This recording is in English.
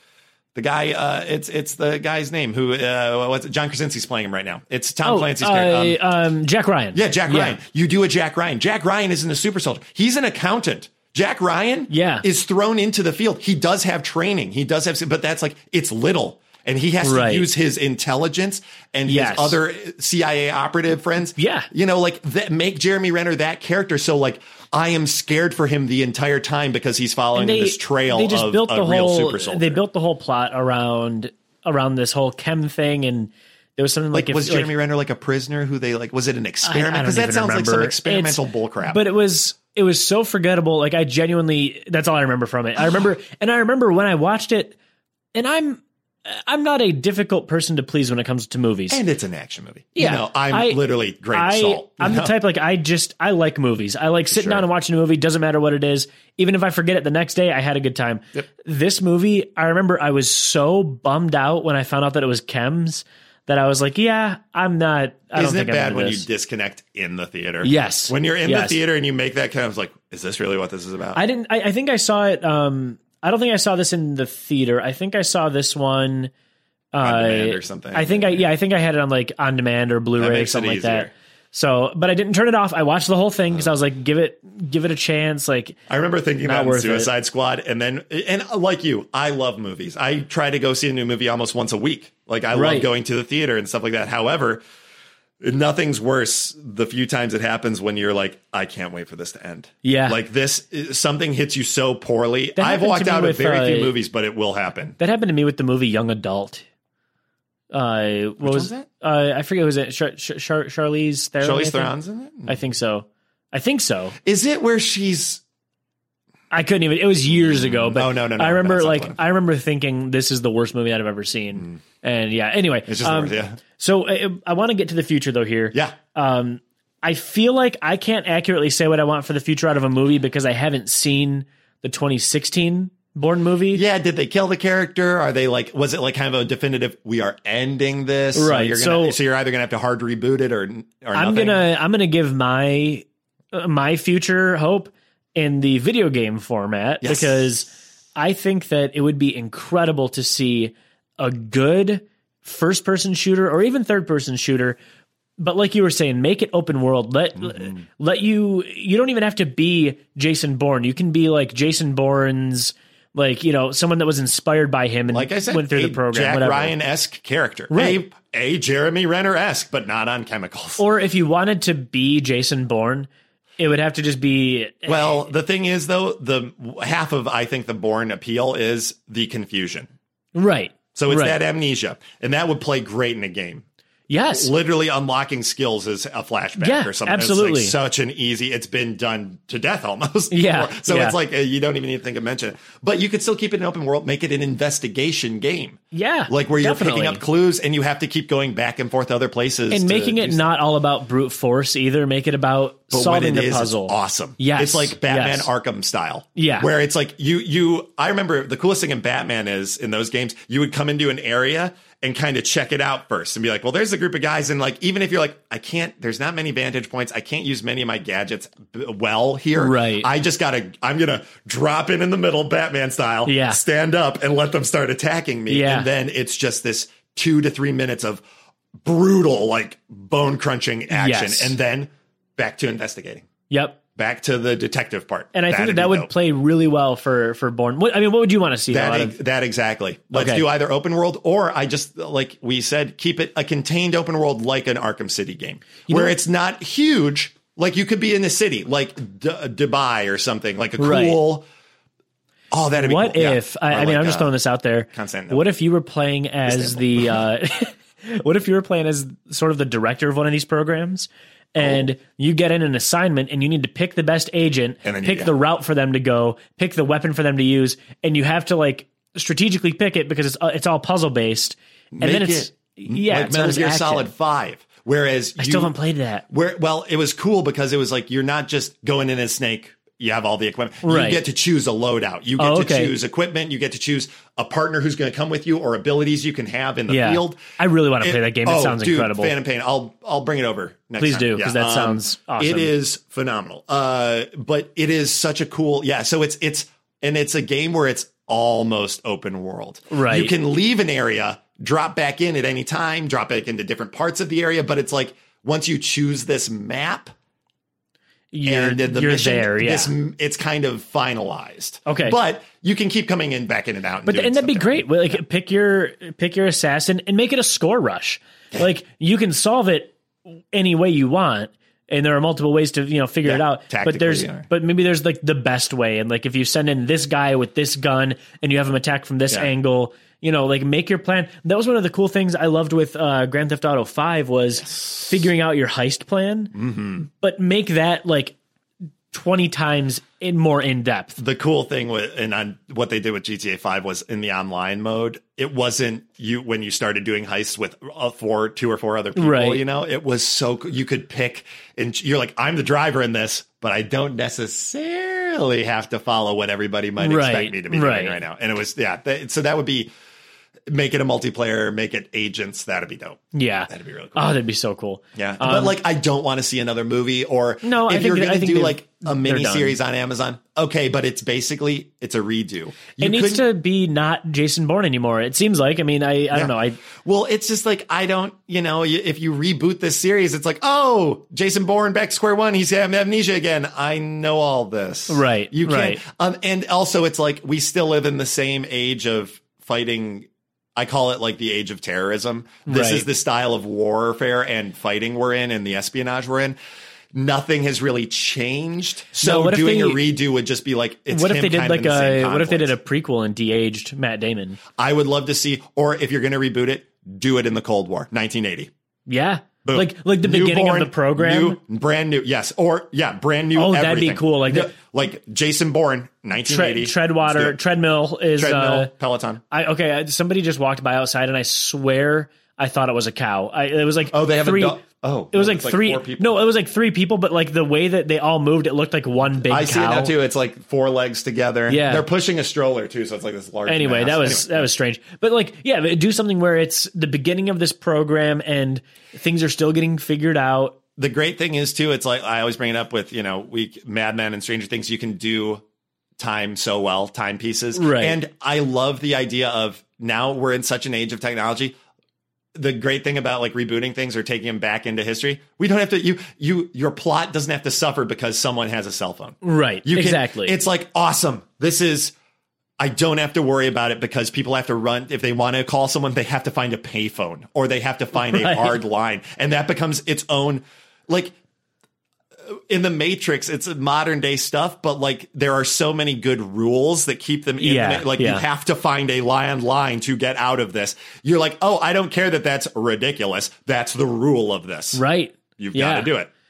the guy, uh, it's it's the guy's name who uh, what's John Krasinski's playing him right now. It's Tom Oh, Clancy's character. Um, uh, um, Jack Ryan. Yeah, Jack Ryan. You do a Jack Ryan. Jack Ryan isn't a super soldier. He's an accountant. Jack Ryan Yeah. is thrown into the field. He does have training. He does have, but that's like, it's little. And he has Right. to use his intelligence and Yes. his other CIA operative friends. Yeah. You know, like that make Jeremy Renner that character. So like, I am scared for him the entire time because he's following they, this trail they just of built a the real whole. They built the whole plot around around this whole chem thing, and there was something like, like, if, was like, Jeremy Renner like a prisoner who they like, was it an experiment? Because that sounds like some experimental It's- bullcrap. But it was it was so forgettable. Like I genuinely, that's all I remember from it. I remember, and I remember when I watched it, and I'm I'm not a difficult person to please when it comes to movies. and it's an action movie. Yeah, you know, I'm I- literally great I, salt. I'm you the type like I just I like movies. I like sitting Sure. down and watching a movie. Doesn't matter what it is. Even if I forget it the next day, I had a good time. This movie, I remember I was so bummed out when I found out that it was Chems that I was like, yeah, I'm not. I don't Isn't think it I'm bad when this. you disconnect in the theater? Yes. When you're in Yes. the theater and you make that kind of like, is this really what this is about? I didn't. I, I think I saw it. Um, I don't think I saw this in the theater. I think I saw this one. Uh, demand or something. I think I yeah. I think I had it on like on demand or Blu-ray or makes it something like that. So, but I didn't turn it off. I watched the whole thing because I was like, give it, give it a chance. Like, I remember thinking about worth it. Suicide Squad, and then and like you, I love movies. I try to go see a new movie almost once a week. Like I Right. love going to the theater and stuff like that. However, nothing's worse the few times it happens when you're like, I can't wait for this to end. Yeah. like this something hits you so poorly. That I've walked out of very uh, few movies, but it will happen. that happened to me with the movie Young Adult. Uh, what was one's that? Uh, I forget. Was it Char- Char- Char- Charlize Theron? I Charlize? Theron's in it. I think so. I think so. Is it where she's I couldn't even. It was years ago, but Oh, no, no, no, I remember like. I remember thinking this is the worst movie I've ever seen. And yeah. Anyway, It's just um, worst, yeah. So I, I want to get to the future though here. Yeah. Um, I feel like I can't accurately say what I want for the future out of a movie because I haven't seen the 2016 Bourne movie. Yeah, did they kill the character? Are they like was it like kind of a definitive we are ending this? Right, you're so- gonna, so you're either gonna have to hard reboot it or or I'm nothing? gonna I'm gonna give my uh, my future hope in the video game format Yes. because I think that it would be incredible to see a good first person shooter or even third person shooter but like you were saying make it open world let Mm-hmm. let you you don't even have to be Jason Bourne you can be like Jason Bourne's like you know someone that was inspired by him and like I said, went through a the program Jack Ryan esque character. Right. A, a Jeremy Renner esque, but not on chemicals. or if you wanted to be Jason Bourne it would have to just be well, the thing is though, the half of I think the Bourne appeal is the confusion. right So it's Right. that amnesia. And that would play great in a game. Yes. literally unlocking skills is a flashback Yeah, or something. absolutely. It's like such an easy. It's been done to death almost. Yeah, before. So yeah. it's like uh, you don't even need to think of mention it. But you could still keep it an open world. Make it an investigation game. Yeah. Like where you're definitely. picking up clues and you have to keep going back and forth other places and making it not all about brute force either. Make it about But solving it the is, puzzle. awesome. Yes, It's like Batman yes. Arkham style. Yeah. Where it's like you you I remember the coolest thing in Batman is in those games, you would come into an area and kind of check it out first and be like, well, there's a group of guys. And like, even if you're like, I can't, there's not many vantage points. I can't use many of my gadgets b- well here. Right. I just gotta, I'm gonna drop in in the middle, Batman style, Yeah. stand up and let them start attacking me. Yeah. And then it's just this two to three minutes of brutal, like bone crunching action. Yes. And then back to investigating Yep. Back to the detective part. And I think that, That'd that be would dope. play really well for for Bourne. What, I mean, what would you want to see? that ex- of- that exactly. Let's Okay. do either open world or I just like we said, keep it a contained open world like an Arkham City game, where know- it's not huge Like you could be in a city, like D- Dubai or something, like a Right. cool. Oh, that'd be What cool. Yeah. if I, Or I mean like, I'm just uh, throwing this out there. What if you were playing as the uh, what if you were playing as sort of the director of one of these programs? And you get in an assignment, and you need to pick the best agent, And then you- pick yeah. the route for them to go, pick the weapon for them to use, and you have to like strategically pick it because it's uh, it's all puzzle based. And Make then it's it yeah, like it's Metal Gear action. Solid Five. Whereas I you, still haven't played that. Where well, it was cool because it was like you're not just going in as Snake. You have all the equipment. Right. You get to choose a loadout. You get Oh, to choose equipment. You get to choose a partner who's going to come with you or abilities you can have in the Yeah, field. I really want to play that game. It oh, sounds dude, incredible. Phantom Pain. I'll I'll bring it over. Next Please time. do, 'cause that um, sounds awesome. It is phenomenal. Uh, but it is such a cool. Yeah. So it's it's and it's a game where it's almost open world. Right. You can leave an area, drop back in at any time, drop back into different parts of the area. But it's like once you choose this map You're, and then the you're mission, there, yeah. this, it's kind of finalized. Okay. But you can keep coming in, back in and out. And But and that'd be great. Well, Like pick your pick your assassin and make it a score rush. Like you can solve it any way you want, and there are multiple ways to you know figure Yeah, it out. But there's yeah. but maybe there's like the best way, and like if you send in this guy with this gun and you have him attack from this Yeah. angle. You know, like make your plan. That was one of the cool things I loved with uh, Grand Theft Auto Five was figuring out your heist plan, mm-hmm. but make that like twenty times in more in depth. the cool thing with and on what they did with GTA 5 was in the online mode, it wasn't you when you started doing heists with uh, four, two or four other people. Right. You know, it was so you could pick and you're like, I'm the driver in this, but I don't necessarily have to follow what everybody might Right, expect me to be right. doing right now. And it was yeah, that, so that would be make it a multiplayer, make it agents. That'd be dope. Yeah, That'd be really cool. Oh, that'd be so cool. Yeah, but like I don't want to see another movie or Um, No, I if think you're I going to think do like a mini series on Amazon. Okay, but it's basically it's a redo. You it needs to be not Jason Bourne anymore. It seems like. I mean, I, I Yeah. don't know. I Well, it's just like I don't, you know, if you reboot this series, it's like, oh, Jason Bourne back to square one. He's having amnesia again. I know all this, Right, You can't, right. um, and also it's like we still live in the same age of fighting. I call it like the age of terrorism. This Right. is the style of warfare and fighting we're in, and the espionage we're in. Nothing has really changed. So No, what if doing they- a redo would just be like, it's what if they did like a what if they did a prequel and de-aged Matt Damon? I would love to see, or if you're going to reboot it, do it in the Cold War, 1980. Yeah, Boom. like like the beginning Newborn, of the program. new, brand new, yes, or yeah, brand new. Oh, that'd be cool, like the- like Jason Bourne, Tre- 1980. treadwater do treadmill is treadmill, uh, Peloton. I okay. Somebody just walked by outside, and I swear I thought it was a cow. I, it was like Oh, they have three. a dog. Oh, It was no, like three. people. no, it was like three people, but like the way that they all moved, it looked like one big I cow. see it now too. It's like four legs together. Yeah. they're pushing a stroller too, so it's like this large. Anyway, mass. that was Anyway. that was strange. But like, yeah, do something where it's the beginning of this program and things are still getting figured out. the great thing is too. It's like I always bring it up with you know we Mad Men and Stranger Things. You can do time so well, timepieces, Right. And I love the idea of now we're in such an age of technology. The great thing about like rebooting things or taking them back into history, we don't have to. You you your plot doesn't have to suffer because someone has a cell phone. Right. You can- exactly. It's like awesome. This is. I don't have to worry about it because people have to run. If they want to call someone, they have to find a payphone or they have to find a hard line, and that becomes its own. Like in the Matrix, it's modern day stuff, but like there are so many good rules that keep them in. Yeah, the, like yeah. you have to find a line line to get out of this. You're like, oh, I don't care that that's ridiculous. That's the rule of this. right. You've Yeah. got to do it.